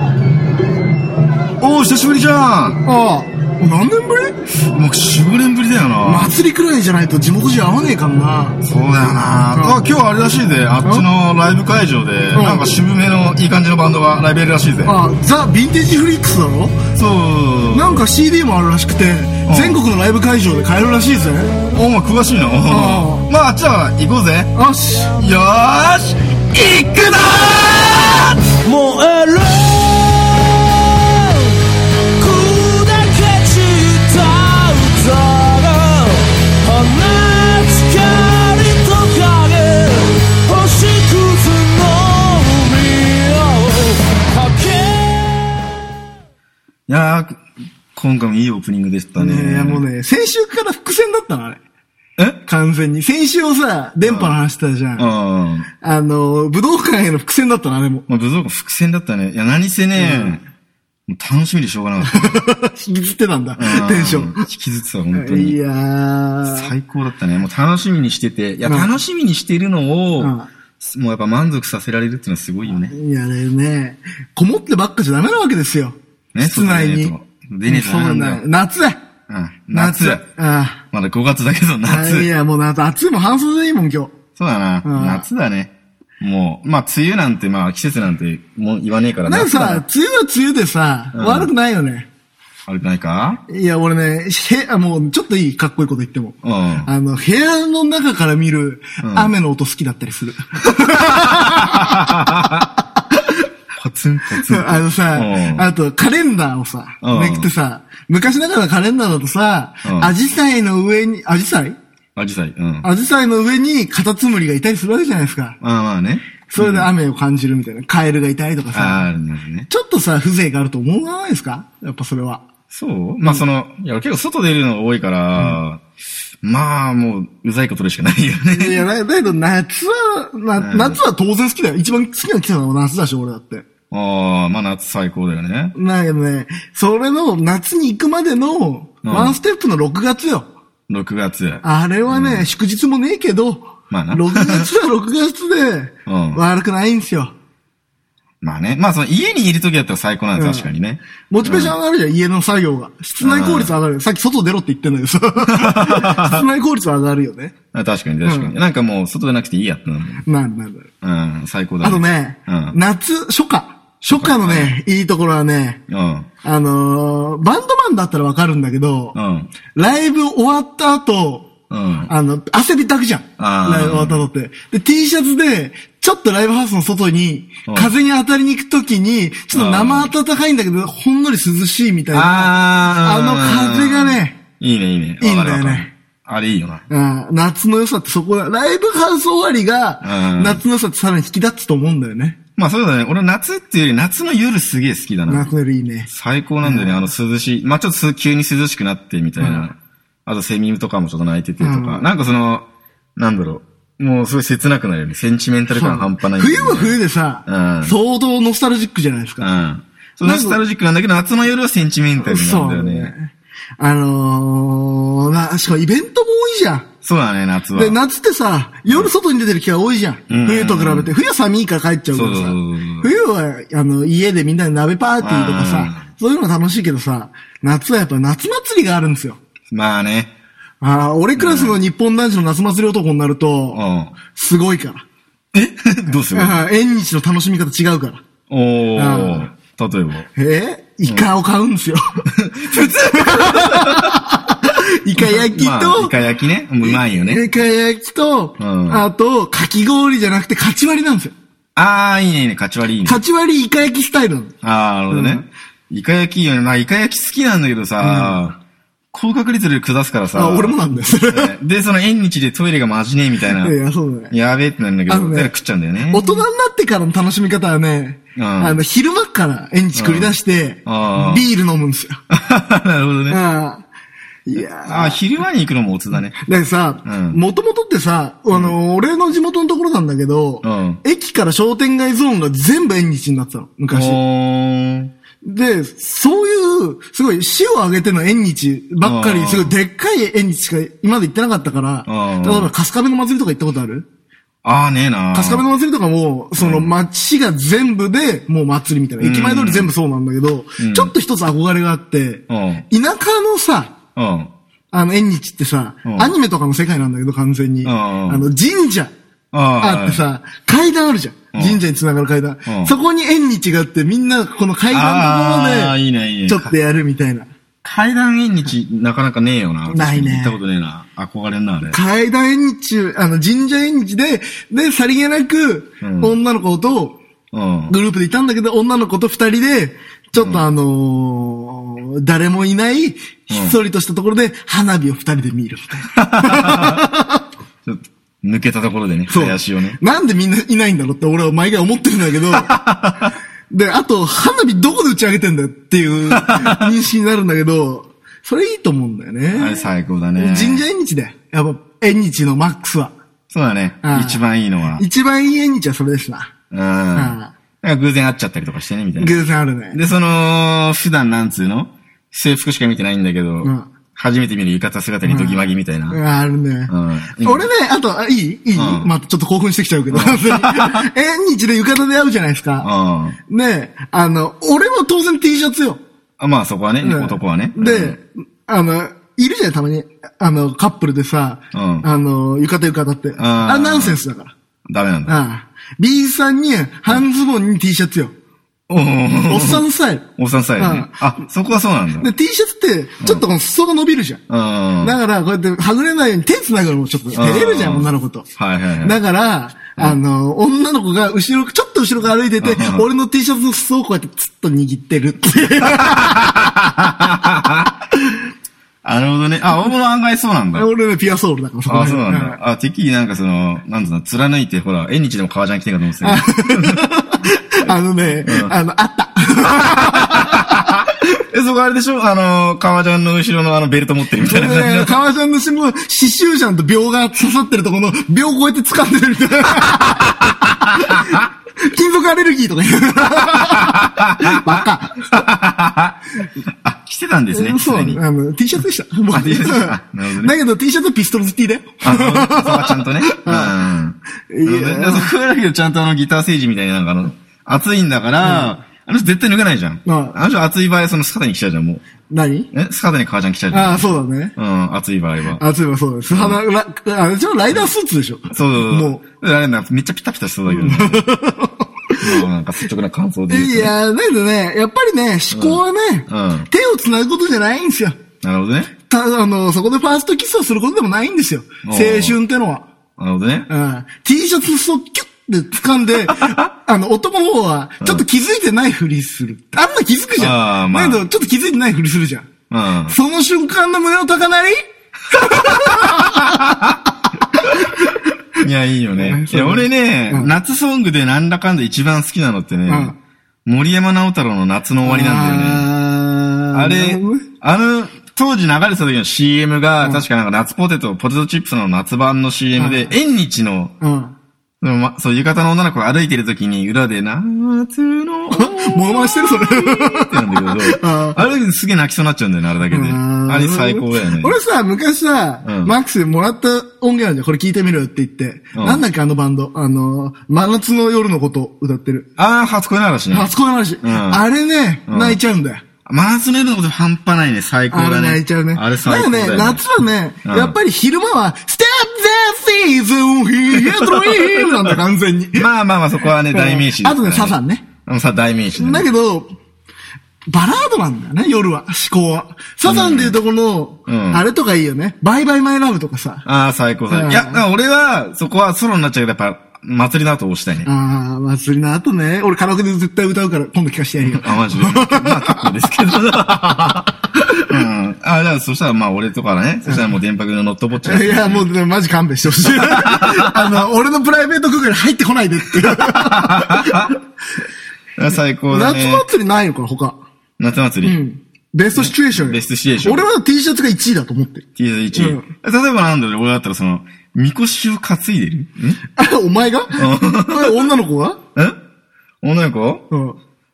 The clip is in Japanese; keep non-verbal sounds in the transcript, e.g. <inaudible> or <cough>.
おお、久しぶりじゃんああ、何年ぶりもう4、5年ぶりだよな。祭りくらいじゃないと地元じゃ合わねえからな。そうだよな。あ、今日あれらしいぜ。あっちのライブ会場で、んなんか渋めのいい感じのバンドがライブやるらしいぜ。ああ、ザ・ヴィンテージフリックスだろそう。なんか CD もあるらしくて、全国のライブ会場で買えるらしいぜ。お前詳しいな。うまあ、あっちは行こうぜ。よし。よーし行くぞー燃える砕け散った歌が放つ光と影星屑の海を駆けいやー、今回もいいオープニングでしたね。ねえ、もうね、先週から伏線だったの、あれ。え完全に。先週をさ、電波の話してたじゃん。うん。まあの、武道館への伏線だったの、あれも。 <laughs> あ、武道館伏線だったね。いや、何せね、もう楽しみでしょうがなかっ引きずってたんだ、 <laughs> た。テンショうん引きずってた、本当ン。いに。やー。最高だったね。もう楽しみにしてて。いや、うん楽しみにしてるのを、うんもうやっぱ満足させられるっていうのはすごいよね。いやだよね。こもってばっかじゃダメなわけですよ。ね室内に外。出ねえとそうダメなだんだね。夏だうん。夏。あまだ5月だけど、あ。い夏。や、もう夏、暑いもん半袖でいいもん、今日。そうだな。うん夏だね。もう、まあ、梅雨なんて、まあ、季節なんて、もう言わねえからなんか夏ださ、梅雨は梅雨でさ、ん悪くないよね。悪くないかいや、俺ね、へ、あ、もう、ちょっといい、かっこいいこと言っても。うんあの、部屋の中から見る、雨の音好きだったりする。ポツンポツ <laughs> ン。あのさう、んあと、カレンダーをさ、うんめくってさ、昔ながらのカレンダーだとさう、んアジサイの上に、アジサイアジサイ。うん。アジサイの上にカタツムリがいたりするわけじゃないですか。まあまあね。それで雨を感じるみたいな。カエルがいたりとかさ。ああ、なるほどね。ちょっとさ、風情があると思わないですかやっぱそれは。そうまあその、いや、結構外出るのが多いから、まあもう、うざいことでしかないよいね。や、だだけど夏は、な、夏は当然好きだよ。一番好きな季節は夏だし、俺だって。 <laughs> ああ、まあ夏最高だよね。なんかね、それの夏に行くまでの、うんワンステップの6月よ。 6月。あれはね、祝日もねえけど、まあな6月は6月で、うん悪くないんですよ。まあね。まあその、家にいる時だったら最高なんです、うん確かにね。モチベーション上がるじゃん、家の作業が。室内効率上がる。さっき外出ろって言ってんだけど <laughs> さ。室内効率上がるよね。あ確かに確かに。なんかもう、外出なくていいやってなるなるなるなる。もんうん、最高だあとね、うん。夏、初夏。初夏のね、いいところはね、うん。あのーバンドマンだったらわかるんだけど、うん。ライブ終わった後、うん。あの、汗びたくじゃん。あーライブ終わった後って。で、T シャツで、ちょっとライブハウスの外にうん、風に当たりに行くときに、ちょっと生暖かいんだけど、ほんのり涼しいみたいな。ああの風がね。いいね、いいね。いいんだよねわかるわかる。あれいいよな。あー夏の良さってそこだ。ライブハウス終わりがう、ん夏の良さってさらに引き立つと思うんだよね。まあそうだね。俺夏っていうより夏の夜すげえ好きだな。夏の夜いいね。最高なんだよね。あの涼しい。まあちょっとす急に涼しくなってみたいな。うんあとセミとかもちょっと鳴いててとか。うんなんかその、なんだろう。もうすごい切なくなるよね。センチメンタル感半端ない。冬は冬でさ、うん相当ノスタルジックじゃないですうか。ん。そうノスタルジックなんだけど、夏の夜はセンチメンタルなそんうだだよね。ね。あのー、な、しかもイベントも多いじゃん。そうだね、夏は。で、夏ってさ、夜外に出てる機会多いじゃん。ん冬と比べて。冬は寒いから帰っちゃうからそうさそうそうそう。冬は、あの、家でみんなで鍋パーティーとかさ、そういうの楽しいけどさ、夏はやっぱ夏祭りがあるんですよ。まあね。ああ、俺クラスの日本男子の夏祭り男になると、 <laughs> うんすごいから。えどうするああ縁日の楽しみ方違うから。おー。例えあば。えイカを買うんで <laughs> すよ。普通 <laughs> イカ焼きまあ、とイ、カ焼きね。うまいよね。イカ焼きと、うんあと、かき氷じゃなくて、かち割りなんですよ。あー、いいね、いいね。カチ割りいいね。かち割りイカ焼きスタイルなの。あー、なるほどね。イカ焼きいいよね。まあ、イカ焼き好きなんだけどさ、高確率で下すからさ。あ、俺もなんだよ、それ。ねで、その縁日でトイレがマジねえみたいな。 <laughs> いや、そうだね。やべえってなるんだけあど、のねだから食っちゃうんだよね。大人になってからの楽しみ方はね、うんあの、昼間から園地繰り出して、うんビール飲むんですよ。 <laughs> なるほどね。ああ <laughs> いやーあー、昼間に行くのもおつだね。だってさ、うんもともとってさ、あの、俺の地元のところなんだけど、うん駅から商店街ゾーンが全部縁日になってたの、お昔。ー。で、そういう、すごい、市を挙げての縁日ばっかうり、んすごい、でっかい縁日しか今まで行ってなかったから、うん例えば、春日部の祭りとか行ったことあるあー、ねえな春日部の祭りとかも、その街が全部で、もう祭りみたいな。駅前通り全部そうなんだけど、うんちょっと一つ憧れがあって、うん田舎のさ、うん。あの、縁日ってさ、うんアニメとかの世界なんだけど、完全に。んあの、神社あーあってさ、階段あるじゃん。ん神社に繋がる階段う。んそこに縁日があって、みんなこの階段のとこあろーいいねいで、いねちょっとやるみたいな。階段縁日、なかなかねえよな。ないね行ったことねえな。憧れんな、あれ。階段縁日、あの、神社縁日で、で、さりげなくう、ん女の子と、うん。グループでいたんだけど、女の子と二人で、ちょっとあのー誰もいない、ひっそりとしたところで、花火を二人で見るみたいな。 <laughs> ちょっと、抜けたところでね、そう林をね。なんでみんないないんだろうって俺は毎回思ってるんだけ <laughs> ど、で、あと、花火どこで打ち上げてんだよっていう認識になるんだけど、それいいと思うんだよあれね。最高だね。神社縁日だよ。やっぱ、縁日のマックスは。そうだねああ。一番いいのは。一番いい縁日はそれですな。うん。あなんか偶然会っちゃったりとかしてね、みたいな。偶然あるね。で、その、普段なんつうの制服しか見てないんだけどん、初めて見る浴衣姿にドギマギみたいな。うんあるね。うん俺ね、あと、あいいいい、うんまあ、ちょっと興奮してきちゃうけど。 <laughs> 縁日で浴衣で会うじゃないですうん。か。あねえあの、俺も当然 T シャツよ。まあそこはね、ね男はね。で、あの、いるじゃん、たまに。あの、カップルでさ、うんあの、浴衣浴衣って。あーあ、ナンセンスだから。ダメなんだ。ああ。B さんに半ズボンに T シャツよ。おーおっさんスタイル。おっさんスタイルね。あ、そこはそうなんだ。で、T シャツって、ちょっとこの裾が伸びるじゃん。うん。だから、こうやって、はぐれないように手繋ぐのもちょっと、照れるじゃん、うん女の子と。はいはいはいだから、あの、女の子が後ろ、ちょっと後ろから歩いててう、ん俺の T シャツの裾をこうやって、つっと握ってるっていう。あなるほどね。あ、俺も案外そうなんだ。 <laughs> 俺ね、ピュアソウルだから、こあ、らそう辺なんだ。あ、てっきりなんかその、なんつうの、貫いて、ほら、縁日でも革ジャン着てんかと思ってたよ <laughs> あのね、あの、あった。え、そこあれでしょあの、革ジャンの後ろのあのベルト持ってるみたいな感じねの。革ジャンの下も、刺繍ジャンと秒が刺さってるところの、秒をこうやって掴んでるみたいな。金属アレルギーとか言う。バカ。あ、着てたんですね、そう常に。あの、T シャツでした。僕 T シャツでしたなるほどねだけど T シャツはピストルズ T だよ。あ、そうそこはちゃんとね。ういやん。なるほどねそこはだけど、ちゃんとあの、ギター政治みたいな、なんかあの、熱いんだから、あの人絶対脱がないじゃん。うんあの人熱い場合、そのスカタに着ちゃうじゃん、もう。何えスカタに革ジャン着ちゃうじゃん。ああ、そうだね。うん、熱い場合は。あ、そういえばそうです。肌、ラ、あれじゃあライダースーツでしょ。そうそうそう。もあれな、めっちゃピタピタしそうだけどね。 <laughs> もうなんか率直な感想で言うといねやー、だけどね、やっぱりね、思考はね、うんうん手を繋ぐことじゃないんですよ。なるほどね。た、あの、そこでファーストキスをすることでもないんですよ。お青ー春ってのは。なるほどね。うん。T シャツの裾をキュッて掴ん <laughs> で、あの、男の方は、ちょっと気づいてないふりする。あんな気づくじゃあーん。まあだけど、ちょっと気づいてないふりするじゃん。うん。その瞬間の胸の高鳴り <laughs> いや、いいよね。いや、俺ね、夏ソングでなんだかんだ一番好きなのってね、ん森山直太朗の夏の終わりなんだよね。あーあなれるほどね、あの、当時流れてた時の CM が、確かなんか夏ポテト、ポテトチップスの夏版の CM で、縁日の、うん。そのまそう、浴衣の女の子が歩いてる時に裏で、夏の終わりモノマネしてるそれ。ってなん <laughs> だけど、ああれすげえ泣きそうになっちゃうんだよね、あれだけで。あれ最高だよね。俺さ、昔さ、うんマックスでもらった音源あるじゃん。これ聞いてみろよって言って。うんなんだっけ、あのバンド。あの、真夏の夜のこと歌ってる。ああ、初恋の嵐ね。初恋の話。んあれね、泣いちゃうんだよ。真夏の夜のこと半端ないね、最高あだれね。泣いちゃうね。あれ最高だよ、ね。ね。夏はね、うんやっぱり昼間は、Step the season, here's dream なんだ、完全に。 <laughs> まあまあまあ、そこはね、代名詞ですあとね、サザンね。うん。さ、代名詞ねだけど、バラードなんだよね、夜は、思考は。サザンでいうとこの、うんあれとかいいよね。バイバイマイラブとかさ。ああ、最高最う高。んいや、だから俺は、そこはソロになっちゃうけど、やっぱ、祭りの後押したいね。ああ、祭りの後ね。俺カラオケで絶対歌うから、今度聞かせてやるよ。あ、マジで。まあ、結構ですけど。うん。あ、だから、そしたら、まあ、俺とかね。そしたら、もう、電波組の乗っとぼっちゃいや、もう、ね、マジ勘弁してほ <laughs> しい。あの、俺のプライベート空間に入ってこないでって <laughs> いう。う。最高だ夏ね。祭りないのかな、他。夏祭り。うん。ベストシチュエーションよベストシチュエーション俺は T シャツが1位だと思ってる。 T シャツう1ん位。例えばなんだろう、俺だったらその、みこしを担いでるんあ、お前がん女の子がん女の子うん。